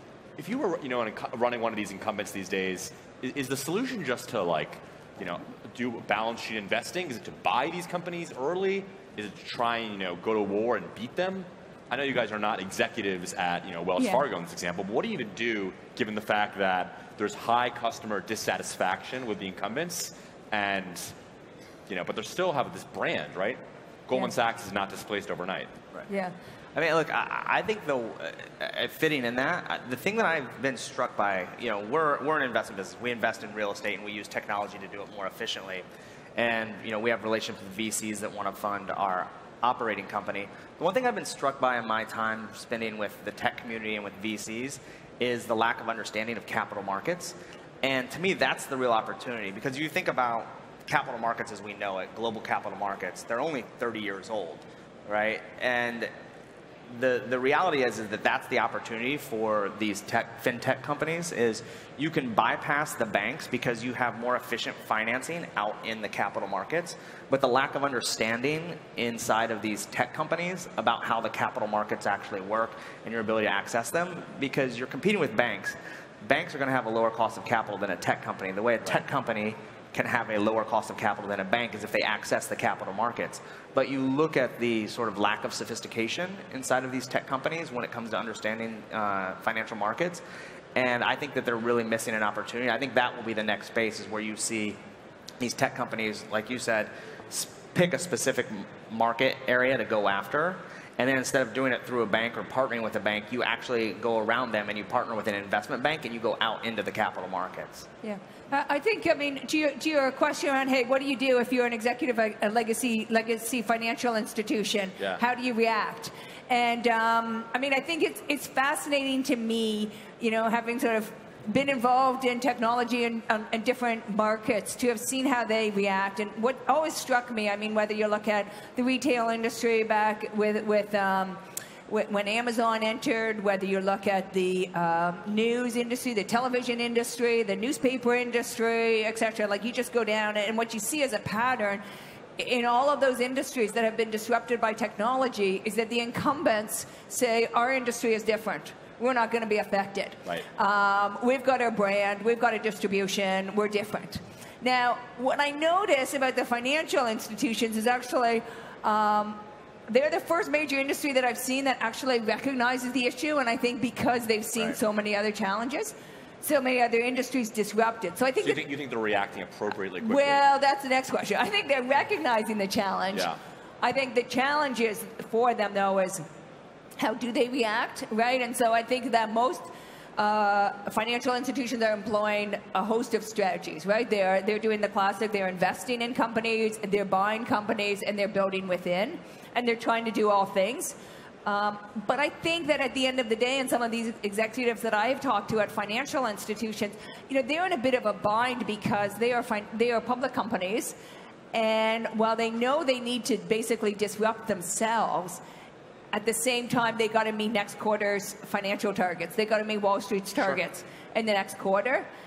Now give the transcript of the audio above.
If you were you know running one of these incumbents these days, is, is the solution just to like you know, do balance sheet investing? Is it to buy these companies early? Is it to try and you know go to war and beat them? I know you guys are not executives at you know Wells Yeah. Fargo in this example, but what do you to do given the fact that there's high customer dissatisfaction with the incumbents, and you know, but they still have this brand, right? Goldman Yeah. Sachs is not displaced overnight. Right. Yeah. I mean, look, I, I think the uh, fitting in that, uh, the thing that I've been struck by, you know, we're, we're an investment business. We invest in real estate and we use technology to do it more efficiently. And, you know, we have relationships with VCs that want to fund our operating company. The one thing I've been struck by in my time spending with the tech community and with VCs is the lack of understanding of capital markets. And to me, that's the real opportunity because you think about capital markets as we know it, global capital markets, they're only 30 years old, right? And the, the reality is, is that that's the opportunity for these tech, fintech companies is you can bypass the banks because you have more efficient financing out in the capital markets. But the lack of understanding inside of these tech companies about how the capital markets actually work and your ability to access them because you're competing with banks. Banks are going to have a lower cost of capital than a tech company. The way a tech company can have a lower cost of capital than a bank is if they access the capital markets. But you look at the sort of lack of sophistication inside of these tech companies when it comes to understanding uh, financial markets. And I think that they're really missing an opportunity. I think that will be the next space is where you see these tech companies, like you said, pick a specific market area to go after. And then instead of doing it through a bank or partnering with a bank, you actually go around them and you partner with an investment bank and you go out into the capital markets. Yeah. Uh, I think, I mean, to your, to your question around, hey, what do you do if you're an executive at a legacy, legacy financial institution? Yeah. How do you react? And um, I mean, I think it's, it's fascinating to me, you know, having sort of been involved in technology and, um, and different markets to have seen how they react. And what always struck me, I mean, whether you look at the retail industry back with, with um, when Amazon entered, whether you look at the um, news industry, the television industry, the newspaper industry, etc., like you just go down and what you see as a pattern in all of those industries that have been disrupted by technology is that the incumbents say our industry is different. We're not going to be affected. Right. Um, we've got our brand, we've got a distribution, we're different. Now, what I notice about the financial institutions is actually um, they're the first major industry that I've seen that actually recognizes the issue, and I think because they've seen Right. so many other challenges, so many other industries disrupted. So I think, So you think, you think they're reacting appropriately quickly? well, that's the next question. I think they're recognizing the challenge. Yeah. I think the challenge is for them though is how do they react, right? And so I think that most uh, financial institutions are employing a host of strategies, right? They're they're doing the classic. They're investing in companies, they're buying companies, and they're building within, and they're trying to do all things. Um, but I think that at the end of the day, and some of these executives that I have talked to at financial institutions, you know, they're in a bit of a bind because they are they are public companies, and while they know they need to basically disrupt themselves, at the same time they got to meet next quarter's financial targets. They got to meet Wall Street's targets in the next quarter,